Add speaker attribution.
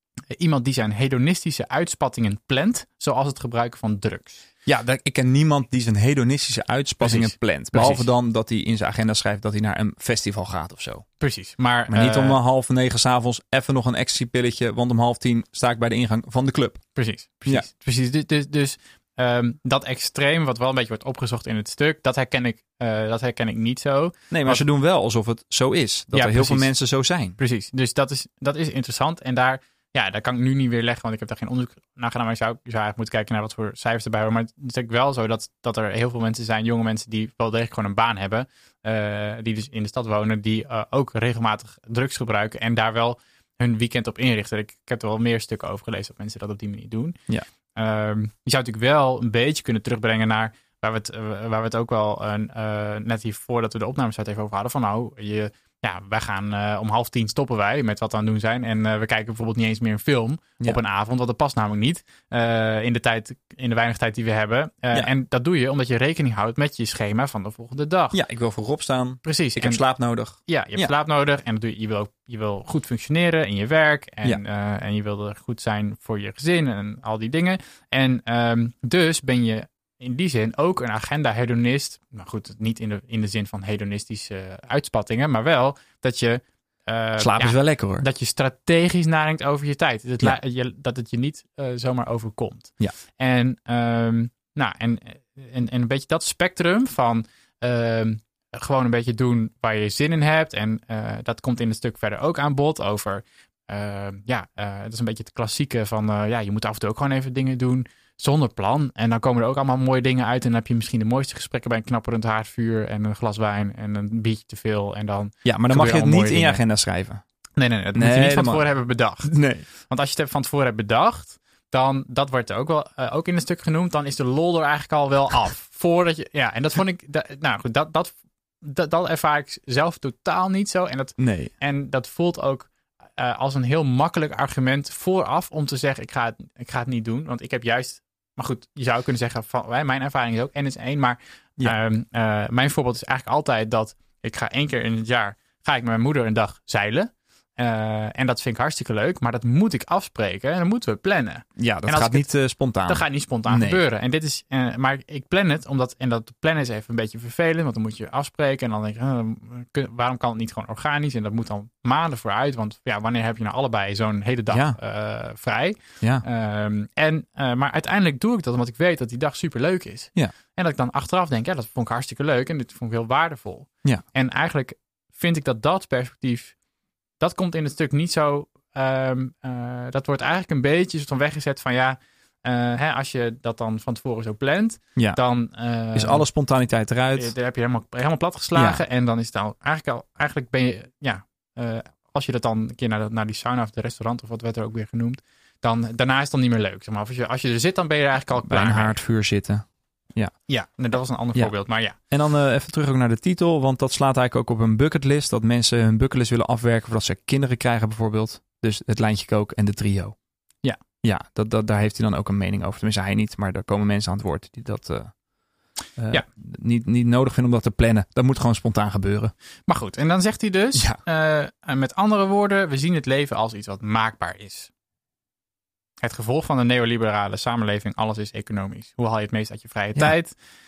Speaker 1: eh, iemand die zijn hedonistische uitspattingen plant, zoals het gebruiken van drugs.
Speaker 2: Ja, ik ken niemand die zijn hedonistische uitspattingen plant. Behalve
Speaker 1: Precies.
Speaker 2: dan dat hij in zijn agenda schrijft dat hij naar een festival gaat of zo.
Speaker 1: Precies. Maar,
Speaker 2: Maar niet
Speaker 1: eh,
Speaker 2: om half negen s'avonds even nog een ecstasy-pilletje, want om half tien sta ik bij de ingang van de club.
Speaker 1: Precies, precies. precies. Dus, dus, dus ehm, dat extreem, wat wel een beetje wordt opgezocht in het stuk, dat herken ik, eh, dat herken ik niet zo.
Speaker 2: Nee, maar
Speaker 1: Wat-
Speaker 2: ze doen wel alsof het zo is. Dat
Speaker 1: Ja,
Speaker 2: er heel veel mensen zo zijn.
Speaker 1: Precies. Dus dat is, dat is interessant. En daar, ja, daar kan ik nu niet weer leggen, want ik heb daar geen onderzoek naar gedaan. Maar je zou, zou eigenlijk moeten kijken naar wat voor cijfers erbij horen. Maar het is natuurlijk wel zo dat, dat er heel veel mensen zijn, jonge mensen, die wel degelijk gewoon een baan hebben. eh, die dus in de stad wonen, die eh, ook regelmatig drugs gebruiken en daar wel hun weekend op inrichten. Ik, ik heb er wel meer stukken over gelezen dat mensen dat op die manier doen.
Speaker 2: Ja.
Speaker 1: Ehm, je zou natuurlijk wel een beetje kunnen terugbrengen naar waar we het, eh, waar we het ook wel eh, net hier voordat we de opnames even over hadden. Van nou, je, ja, wij gaan eh, om half tien stoppen wij met wat we aan het doen zijn. En eh, we kijken bijvoorbeeld niet eens meer een film
Speaker 2: Ja.
Speaker 1: op een avond. Want dat past namelijk niet eh, in, de tijd, in de weinig tijd die we hebben.
Speaker 2: Ja.
Speaker 1: En dat doe je omdat je rekening houdt met je schema van de volgende dag.
Speaker 2: Ja, ik wil vroeg opstaan.
Speaker 1: Precies.
Speaker 2: Ik
Speaker 1: En-
Speaker 2: heb slaap nodig.
Speaker 1: ja, je hebt
Speaker 2: Ja.
Speaker 1: slaap nodig en dat doe je, je, wil, je wil goed functioneren in je werk en, en je wil er goed zijn voor je gezin en al die dingen. En ehm, dus ben je in die zin ook een agenda-hedonist. Nou goed, niet in de, in de zin van hedonistische uitspattingen, maar wel dat je... eh,
Speaker 2: Slaap
Speaker 1: ja,
Speaker 2: is wel lekker hoor.
Speaker 1: dat je strategisch nadenkt over je tijd. Dat
Speaker 2: Ja.
Speaker 1: je- dat het je niet eh, zomaar overkomt.
Speaker 2: Ja.
Speaker 1: En, ehm, nou, en, en, en een beetje dat spectrum van ehm, gewoon een beetje doen waar je zin in hebt. En eh, dat komt in het stuk verder ook aan bod over... ehm, ja, dat is een beetje het klassieke van... ja, je moet af en toe ook gewoon even dingen doen zonder plan. En dan komen er ook allemaal mooie dingen uit. En dan heb je misschien de mooiste gesprekken bij een knapperend haardvuur... en een glas wijn en een biertje te veel. En dan...
Speaker 2: Ja, maar dan mag je het niet in je agenda schrijven.
Speaker 1: Nee, nee, nee. Dat
Speaker 2: Nee,
Speaker 1: moet je niet
Speaker 2: dat
Speaker 1: van tevoren hebben bedacht.
Speaker 2: Nee.
Speaker 1: Want als je het van tevoren hebt bedacht, dan, dat wordt ook wel eh, ook in een stuk genoemd, dan is de lol er eigenlijk al wel af. Voordat je, ja, en dat vond ik, da- nou goed, dat, dat dat, dat ervaar ik zelf totaal niet zo. En dat,
Speaker 2: Nee.
Speaker 1: en dat voelt ook eh, als een heel makkelijk argument vooraf om te zeggen: ik ga, het, ik ga het niet doen. Want ik heb juist. Maar goed, je zou kunnen zeggen: van, mijn ervaring is ook N is 1. Maar
Speaker 2: Ja.
Speaker 1: ehm, eh, mijn voorbeeld is eigenlijk altijd dat ik ga één keer in het jaar. ga ik met mijn moeder een dag zeilen. Eh, en dat vind ik hartstikke leuk. Maar dat moet ik afspreken. En dan moeten we plannen.
Speaker 2: Ja, dat gaat
Speaker 1: ik het-
Speaker 2: niet eh, spontaan.
Speaker 1: Dat gaat niet spontaan
Speaker 2: Nee.
Speaker 1: gebeuren. En dit is, eh, maar ik plan het, omdat, en dat plannen is even een beetje vervelend, want dan moet je afspreken. En dan denk je, waarom kan het niet gewoon organisch? En dat moet dan maanden vooruit, want ja, wanneer heb je nou allebei zo'n hele dag
Speaker 2: Ja.
Speaker 1: vrij?
Speaker 2: Ja.
Speaker 1: Ehm, en, maar uiteindelijk doe ik dat omdat ik weet dat die dag super leuk is.
Speaker 2: Ja.
Speaker 1: En dat ik dan achteraf denk, ja, dat vond ik hartstikke leuk en dit vond ik heel waardevol.
Speaker 2: Ja.
Speaker 1: En eigenlijk vind ik dat dat perspectief, dat komt in het stuk niet zo, ehm, eh, dat wordt eigenlijk een beetje soort van weggezet van ja, eh, hè, als je dat dan van tevoren zo plant,
Speaker 2: Ja.
Speaker 1: dan
Speaker 2: Is alle spontaniteit eruit?
Speaker 1: eh, daar heb je helemaal, helemaal plat geslagen. En dan is het al eigenlijk, al, eigenlijk ben je, ja, als je dat dan een keer naar, de- naar die sauna of het restaurant of wat werd er ook weer genoemd, dan daarna is het dan niet meer leuk. Zeg maar. Of als, je, als je er zit, dan ben je er eigenlijk al
Speaker 2: Bij
Speaker 1: klaar
Speaker 2: een haardvuur zitten.
Speaker 1: Ja, nee, dat was een ander
Speaker 2: Ja.
Speaker 1: voorbeeld. Maar ja,
Speaker 2: En dan eh, even terug ook naar de titel, want dat slaat eigenlijk ook op een bucketlist. Dat mensen hun bucketlist willen afwerken voordat ze kinderen krijgen bijvoorbeeld. Dus het lijntje kook en de trio.
Speaker 1: Ja.
Speaker 2: Ja, dat, dat, daar heeft hij dan ook een mening over. Tenminste, hij niet, maar daar komen mensen aan het woord die dat eh, eh,
Speaker 1: Ja.
Speaker 2: niet, niet nodig vinden om dat te plannen. Dat moet gewoon spontaan gebeuren.
Speaker 1: maar goed. En dan zegt hij dus,
Speaker 2: Ja.
Speaker 1: met andere woorden, we zien het leven als iets wat maakbaar is. Het gevolg van de neoliberale samenleving, alles is economisch. Hoe haal je het meest uit je vrije
Speaker 2: Ja.
Speaker 1: tijd?